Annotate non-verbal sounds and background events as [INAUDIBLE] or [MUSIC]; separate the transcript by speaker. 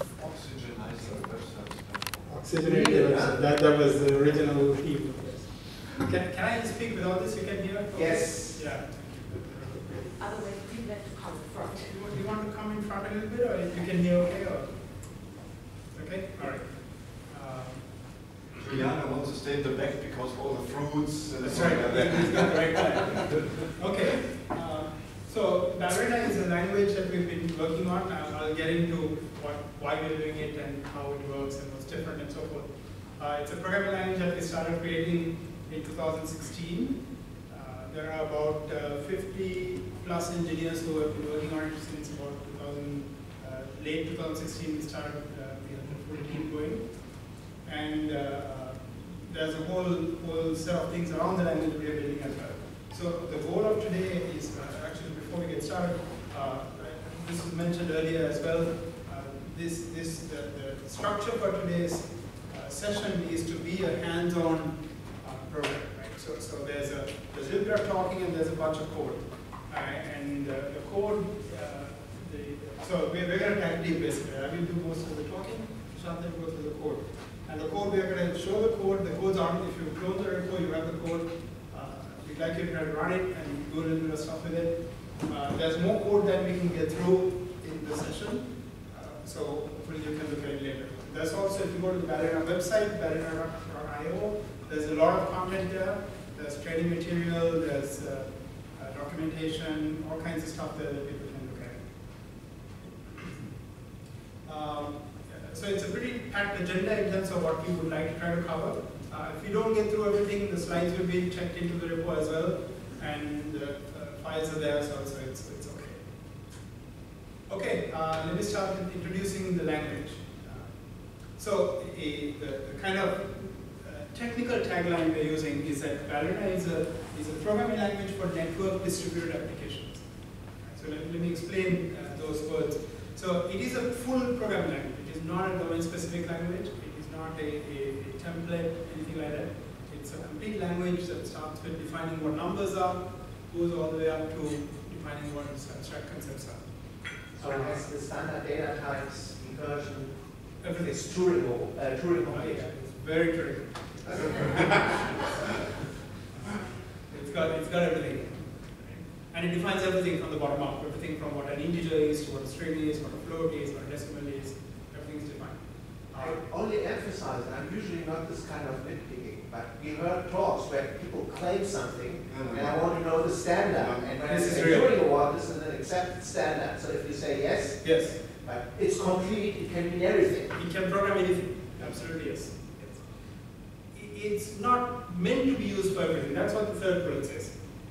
Speaker 1: Oxygenizer website.
Speaker 2: Oxygenated
Speaker 1: Really,
Speaker 2: oxygen. That, that was the original theme. Can, can I speak without this? You can hear?
Speaker 1: Yes.
Speaker 2: Yeah.
Speaker 3: Otherwise, people have to come in front.
Speaker 2: Do you want to come in front a little bit, or you can hear okay? Or? Okay, all right. Um,
Speaker 1: Juliana wants to stay in the back because of all the fruits and
Speaker 2: That's right,
Speaker 1: like that.
Speaker 2: he's got the right. Okay, uh, so Ballerina is a language that we've been working on. I'll I'll get into what, why we're doing it and how it works and what's different and so forth. Uh, It's a programming language that we started creating in 2016. Uh, There are about uh, 50 plus engineers who have been working on it since about 2000, uh, late 2016 we started, going. And uh, there's a whole, whole set of things around the language we are building as well. So the goal of today is, uh, actually before we get started, uh, this was mentioned earlier as well, uh, this, this, the, the structure for today's uh, session is to be a hands-on uh, program, right? So, so there's a, there's a little bit of talking and there's a bunch of code. And the code, the, so we're, we're gonna tag team basically. I will do most of the talking, Will go the code. And the code, we're gonna show the code, the code's on, if you close the repo, you have the code. Uh, We'd like you to run it and do a little bit of stuff with it. Uh, There's more code that we can get through in the session, Uh, so hopefully you can look at it later. There's also, if you go to the Ballerina website, ballerina.io, there's a lot of content there. There's training material, there's uh, uh, documentation, all kinds of stuff there that people can look at. Um, So it's a pretty packed agenda in terms of what we would like to try to cover. Uh, If we don't get through everything, the slides will be checked into the repo as well, and the uh, files are there, so it's, it's okay. Okay, uh, let me start with introducing the language. Uh, So a- the the kind of uh, technical tagline we're using is that Ballerina is a, is a programming language for network distributed applications. So let, let me explain uh, those words. So it is a full programming language. Not a domain-specific language. It is not a, a, a template, anything like that. It's a complete language that starts with defining what numbers are, goes all the way up to defining what abstract concepts are.
Speaker 4: So it has the standard data types, recursion,
Speaker 2: Everything.
Speaker 4: it's Turing, uh, Turing
Speaker 2: Oh, yeah, it's very true. [LAUGHS] It's got, it's got everything. And it defines everything from the bottom up, everything from what an integer is, to what a string is, what a float is, what a decimal is, everything is defined.
Speaker 4: I only emphasize, and I'm usually not this kind of nitpicking, but we heard talks where people claim something, mm-hmm. and I want to know the standard. Mm-hmm. And when I
Speaker 2: This is
Speaker 4: say
Speaker 2: real.
Speaker 4: Award, this is an accepted standard, so if you say yes,
Speaker 2: Yes,
Speaker 4: but it's complete, it can mean everything.
Speaker 2: it can program anything, absolutely yes. Yes. It's not meant to be used for everything, that's what the third bullet says.